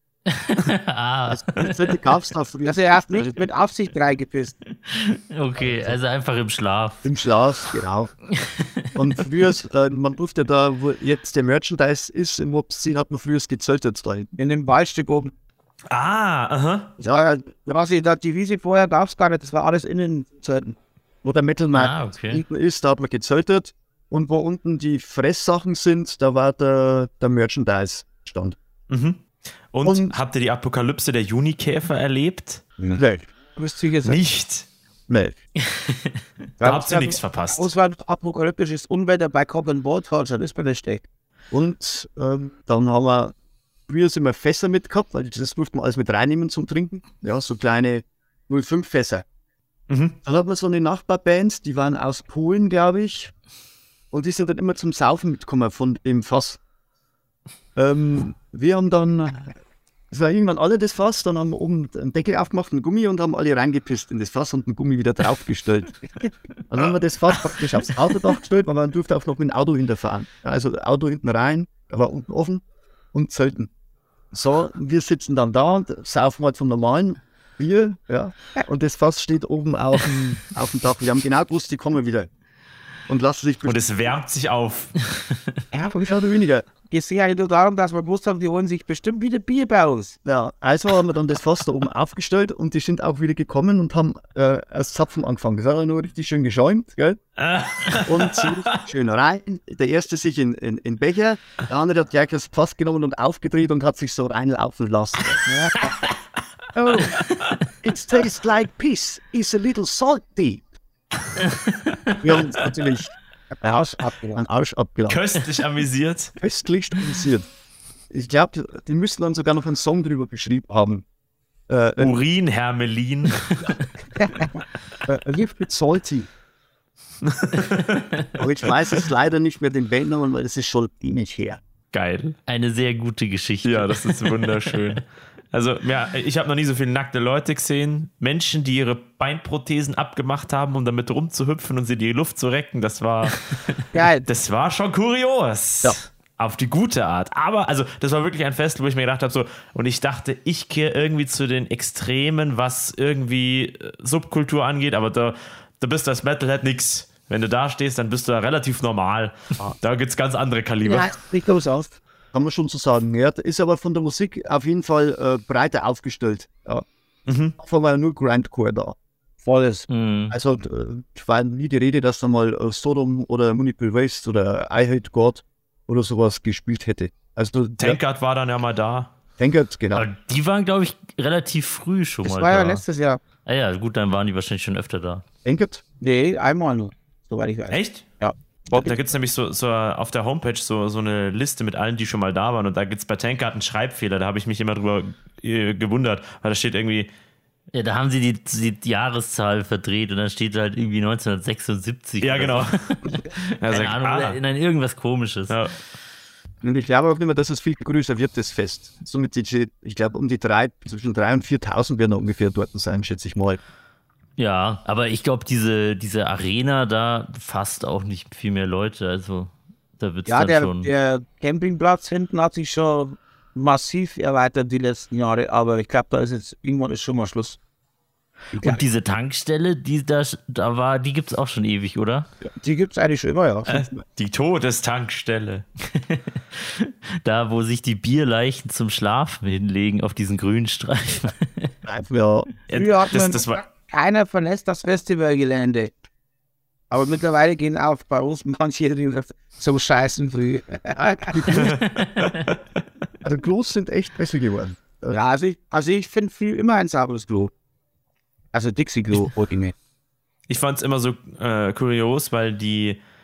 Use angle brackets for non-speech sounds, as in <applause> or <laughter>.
<laughs> ah, Das Zelt gab es da früher Also er hat nicht mit Absicht reingepisst. okay, also einfach im Schlaf. im Schlaf, genau. Und früher, äh, man durfte da, wo jetzt der Merchandise ist, im Obszin hat man früher gezeltet da hinten. In dem Waldstück oben. Ah, aha. Ja, was ich da, die Wiese vorher gab es gar nicht. Das war alles innen. Zeiten. Wo der Metal Market Ah, okay. hinten ist, da hat man gezeltet. Und wo unten die Fresssachen sind, da war der, der Merchandise-Stand. Mhm. Und, Und- habt ihr die Apokalypse der Junikäfer erlebt? Mhm. Nee, Müsst ihr jetzt Nicht. nee. Da Ja, habt ihr ja, nichts verpasst. Ausland apokalyptisches Unwetter bei Common Board Torture, das bin ich steckt. Und ähm, dann haben wir, früher sind wir Fässer mitgehabt, weil das durfte man alles mit reinnehmen zum Trinken. Ja, so kleine 05 Fässer. Mhm. Dann hat man so eine Nachbarband, die waren aus Polen, glaube ich. Und die sind dann immer zum Saufen mitgekommen von dem Fass. Ähm, wir haben dann, es war irgendwann alle das Fass, dann haben wir oben einen Deckel aufgemacht, einen Gummi und haben alle reingepisst in das Fass und den Gummi wieder draufgestellt. dann haben wir das Fass praktisch aufs Autodach gestellt, weil man durfte auch noch mit dem Auto hinterfahren. Ja, Also Auto hinten rein, aber unten offen und selten. So, wir sitzen dann da und saufen halt vom normalen Bier, ja. Und das Fass steht oben auf dem, auf dem Dach. Wir haben genau gewusst, die kommen wieder. Und lassen sich Und es wärmt sich auf. Ja, aber mehr oder weniger. es ging eigentlich nur darum, dass wir gewusst haben, die holen sich bestimmt wieder Bier bei uns. Ja, also haben wir dann das Fass da oben aufgestellt und die sind auch wieder gekommen und haben äh, erst Zapfen angefangen. Das hat ja nur richtig schön geschäumt, gell? und so richtig schön rein. Der erste sich in, in, in Becher, der andere hat gleich das Fass genommen und aufgedreht und hat sich so reinlaufen lassen. oh, it tastes like piss. It's a little salty. Wir haben uns natürlich Raus abgenommen. einen Arsch abgelassen. Köstlich amüsiert. köstlich stilisiert. Ich glaube, die müssen dann sogar noch einen Song drüber geschrieben haben. Äh, äh, Urin, Hermelin. <laughs> äh, Lift mit Salty. Aber ich weiß es leider nicht mehr den Bandnamen, weil es ist schon ewig her. Geil. Eine sehr gute Geschichte. Ja, das ist wunderschön. Also, ja, ich habe noch nie so viele nackte Leute gesehen. Menschen, die ihre Beinprothesen abgemacht haben, um damit rumzuhüpfen und sie in die Luft zu recken. Das war, Geil. das war schon kurios. Ja. Auf die gute Art. Aber, also, das war wirklich ein Fest, wo ich mir gedacht habe, so, und ich dachte, ich kehre irgendwie zu den Extremen, was irgendwie äh, Subkultur angeht, aber da, da bist du als Metalhead nix. Wenn du da stehst, dann bist du da relativ normal. Da gibt's ganz andere Kaliber. Ja, ich glaube es aus. Kann man schon so sagen. Ja, ist aber von der Musik auf jeden Fall äh, breiter aufgestellt. Ja. Mhm. Davon war ja nur Grindcore da. Volles. Hm. Mhm. Also äh, es war nie die Rede, dass da mal äh, Sodom oder Multiple Waste oder I Hate God oder sowas gespielt hätte. Also Tankard war dann ja mal da. Tankard, genau. Aber die waren, glaube ich, <laughs> relativ früh schon Das mal war ja da. letztes Jahr. ah ja, gut, dann waren die wahrscheinlich schon öfter da. Tankard? Nee, einmal nur. Soweit ich weiß. Echt? Ja. Da gibt es nämlich so, so auf der Homepage so, so eine Liste mit allen, die schon mal da waren. Und da gibt es bei Tankard einen Schreibfehler. Da habe ich mich immer drüber äh, gewundert, weil da steht irgendwie, Ja, da haben sie die, die Jahreszahl verdreht und dann steht halt irgendwie 1976. ja, oder genau. so. <laughs> Ja, sag Keine ich, Ahnung, ah. oder- nein, irgendwas komisches. Ja. Und ich glaube auch immer, dass es viel größer wird, das Fest. Somit, die, ich glaube, um die drei, zwischen 3.000 und 4.000 werden da ungefähr dort sein, schätze ich mal. Ja, aber ich glaube, diese, diese Arena da fasst auch nicht viel mehr Leute. Also da wird es Ja, dann der, schon. der Campingplatz hinten hat sich schon massiv erweitert die letzten Jahre, aber ich glaube, da ist jetzt irgendwann ist schon mal Schluss. Ja. Und diese Tankstelle, die da, da war, die gibt's auch schon ewig, oder? Die gibt es eigentlich schon immer, ja. Äh, Die Todestankstelle. Da, wo sich die Bierleichen zum Schlafen hinlegen auf diesen grünen <laughs> Streifen. Einfach, ja, Früher hat das, man das war, keiner verlässt das Festivalgelände. Aber mittlerweile gehen auch bei uns manche rüber zum Scheißen früh. also Klos sind echt besser geworden. ja, also ich, also ich finde viel immer ein sauberes Klo. Also Dixie-Klo, wollte ich mir. ich fand es immer so äh, kurios, weil die,